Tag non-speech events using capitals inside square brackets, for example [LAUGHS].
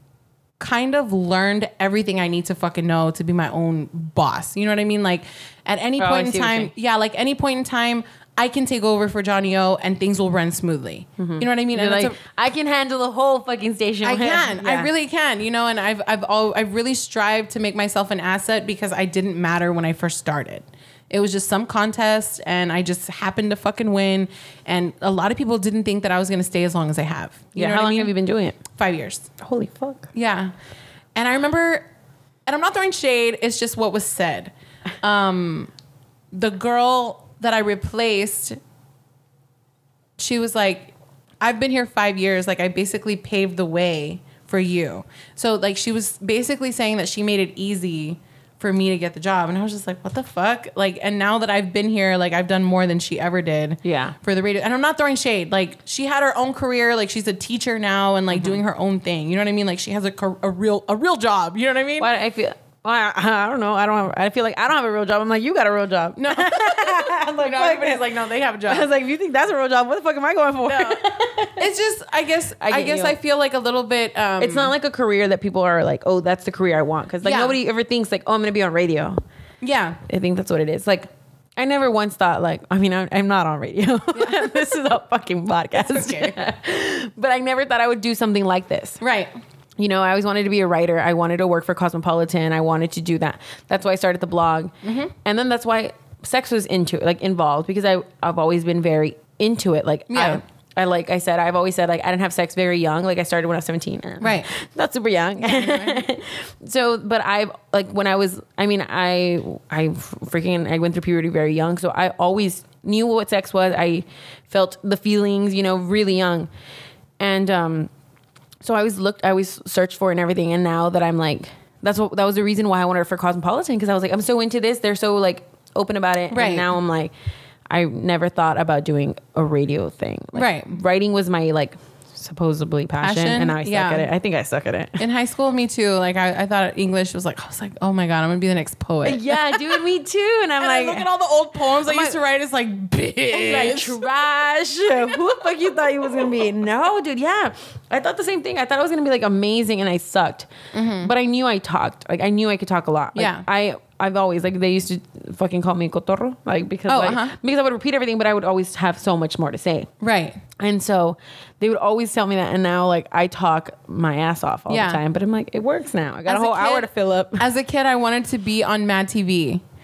kind of learned everything I need to fucking know to be my own boss. You know what I mean? Like, at any Oh, I point in see what you're saying. time, yeah, like any point in time, I can take over for Johnny O and things will run smoothly. You know what I mean? And that's Mm-hmm. like, a- I can handle the whole fucking station. I can. Yeah. I really can. You know, and I've I've all I've really strived to make myself an asset because I didn't matter when I first started. It was just some contest and I just happened to fucking win. And a lot of people didn't think that I was gonna stay as long as I have. You Yeah. know How what long I mean? have you been doing it? Five years. Holy fuck. Yeah. And I remember, and I'm not throwing shade, it's just what was said. Um, the girl that I replaced, she was like, I've been here five years. Like, I basically paved the way for you. So, like, she was basically saying that she made it easy for me to get the job. And I was just like, what the fuck? Like, and now that I've been here, like, I've done more than she ever did Yeah. for the radio. And I'm not throwing shade. Like she had her own career. Like she's a teacher now and like doing her own thing. You know what I mean? Like she has a, car- a real a real job. You know what I mean? Why do I feel why [LAUGHS] I, I don't know. I don't have, I feel like I don't have a real job. I'm like, you got a real job. [LAUGHS] No. I'm [LAUGHS] like, no, everybody's like, no, they [LAUGHS] have a I was job. like, if you think that's a real job, what the fuck am I going for? it's just, I guess, I, get guess you. I feel like a little bit. [LAUGHS] Um, It's not like a career that people are like, oh, that's the career I want. Because like Yeah. nobody ever thinks like, oh, I'm gonna be on radio. yeah, I think that's what it is. Like, I never once thought like, I mean, I'm, I'm not on radio. [LAUGHS] this is a fucking podcast. okay. [LAUGHS] but I never thought I would do something like this. right. you know, I always wanted to be a writer. I wanted to work for Cosmopolitan. I wanted to do that. That's why I started the blog. Mm-hmm. And then that's why sex was into like involved because I I've always been very into it. Like Yeah. I, I like I said I've always said like I didn't have sex very young. Like I started when I was 17. Eh, Right. [LAUGHS] Not super young. [LAUGHS] so, but I've like when I was I mean, I I freaking I went through puberty very young, so I always knew what sex was. I felt the feelings, you know, really young. And um so I always looked, I always searched for it and everything. And now that I'm like, that's what that was the reason why I wanted for Cosmopolitan because I was like, I'm so into this. They're so like open about it. Right. And now I'm like, I never thought about doing a radio thing. Like, Right. Writing was my like supposedly passion, Passion? and now I suck Yeah. at it. I think I suck at it. In high school, me too. Like I, I thought English was like I was like, oh my god, I'm gonna be the next poet. yeah, dude, me too. And I'm And I like, look at all the old poems I my- used to write. [LAUGHS] It's like, like [LAUGHS] bitch. trash. Who the fuck you thought you was gonna be? No, dude. Yeah, I thought the same thing. I thought I was gonna be like amazing, and I sucked. But I knew I talked. Like I knew I could talk a lot. Like, Mm-hmm. Yeah. I I've always like they used to fucking call me cotorro, like because Oh, like, uh-huh. because I would repeat everything, but I would always have so much more to say. Right. And so they would always tell me that, and now like I talk my ass off all Yeah. the time. But I'm like, it works now. I got As a a whole hour kid- to fill up. As a kid, I wanted to be on Mad TV.